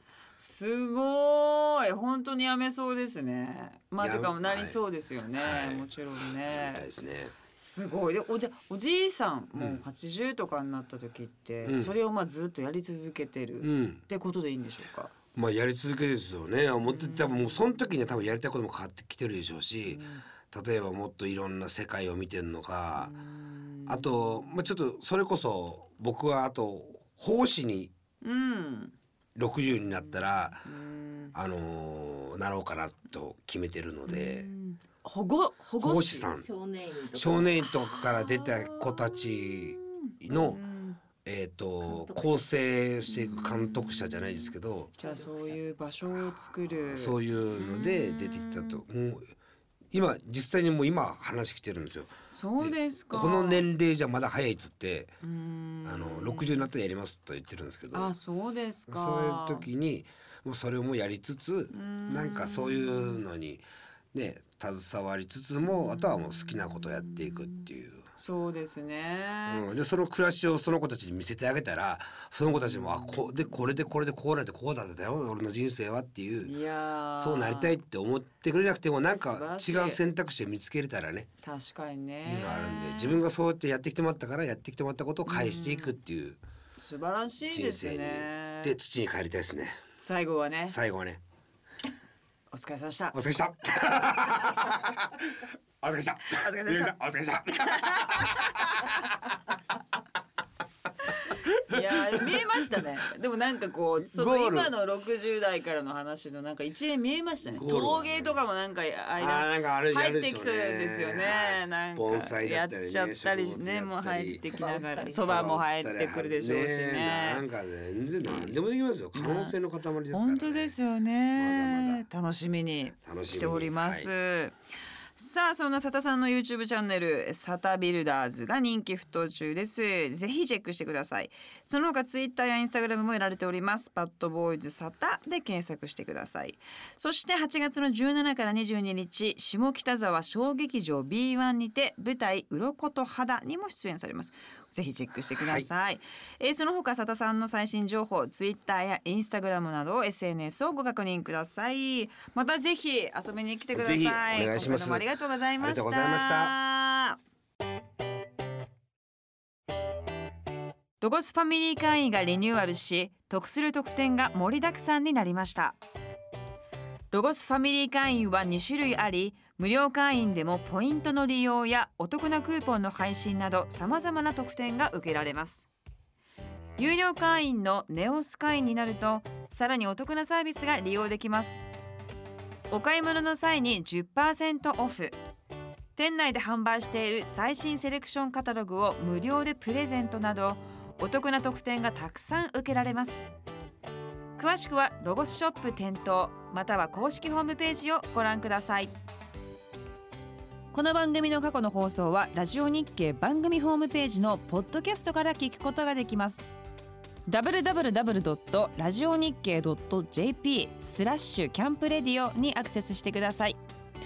すごーい本当にやめそうですねまあやてめかもなりそうですよね、はいもちろんみねたいですね。すごいでおじゃおじいさんもう80とかになった時って、うんそれをまあずっとやり続けてる、うんっ。てことでいいんでしょうかまあやり続けですよね。思って多分もうその時には多分やりたいことも変わってきてるでしょうし、例えばもっといろんな世界を見てるのか、あとまあちょっとそれこそ僕はあと奉仕にうん60になったら。うんあのーなろうかなと決めてるので保護保護司保護士さん少年院とか少年院とかから出た子たちの、えー、と構成していく監督者じゃないですけどじゃあそういう場所を作るそういうので出てきたともう今実際にもう今話来てるんですよそうですか。この年齢じゃまだ早いっつってうーん。あの60になったらやりますと言ってるんですけどあ、そうですか。そういう時にもうそれをもうやりつつんなんかそういうのにね携わりつつもあとはもう好きなことをやっていくっていう。そうですね。うん、でその暮らしをその子たちに見せてあげたらその子たちもあこうでこれでこれでこうなってこうだったよ俺の人生はっていういやー。そうなりたいって思ってくれなくてもなん素晴からし違いう選択肢を見つけれたらね確かにいね。うのあるんで自分がそうやってやってきてもらったからやってきてもらったことを返していくっていう素晴らしいで人す生にね。で土に帰りたいですね最後はね、最後はねお疲れ様でしたお。疲 れ様でしたお疲れ様でしたお疲れ様でしたお疲れ様でしたいやー見えましたね。でもなんかこうそのゴール今の60代からの話のなんか一連見えましたね。ゴール陶芸とかもなんかあれあーなんかあれや入るってでしきそょううねですよはね。いなん盆か栽やだっったりねちゃったり植物ねもやうったり入ってきな がらそそばも入ってくるでしょうしねな。んか全然何でもできますよ。可能性の塊ですから、ね。本当ですよね。まだま楽しみに楽しみにしております。さあそんな佐田さんの YouTube チャンネル「サタビルダーズ」が人気沸騰中ですぜひチェックしてくださいその他 Twitter や Instagram もやられております「パッドボーイズサタ」で検索してくださいそして8月の17から22日下北沢小劇場 B1 にて舞台「鱗と肌」にも出演されますぜひチェックしてください、えーその他佐田さんの最新情報 Twitter や Instagram など SNS をご確認くださいまたぜひ遊びに来てくださいぜひお願いしま今す回もありがとうございましたありがとうございましたロゴスファミリー会員がリニューアルし得する特典が盛りだくさんになりましたロゴスファミリー会員は2種類あり無料会員でもポイントの利用やお得なクーポンの配信などさまざまな特典が受けられます有料会員のネオス会員になるとさらにお得なサービスが利用できますお買い物の際に10%オフ店内で販売している最新セレクションカタログを無料でプレゼントなどお得な特典がたくさん受けられます詳しくはロゴスショップ店頭または公式ホームページをご覧くださいこの番組の過去の放送はラジオ日経番組ホームページのポッドキャストから聞くことができます www.radionickei.jp スラッシュキャンプレディオにアクセスしてください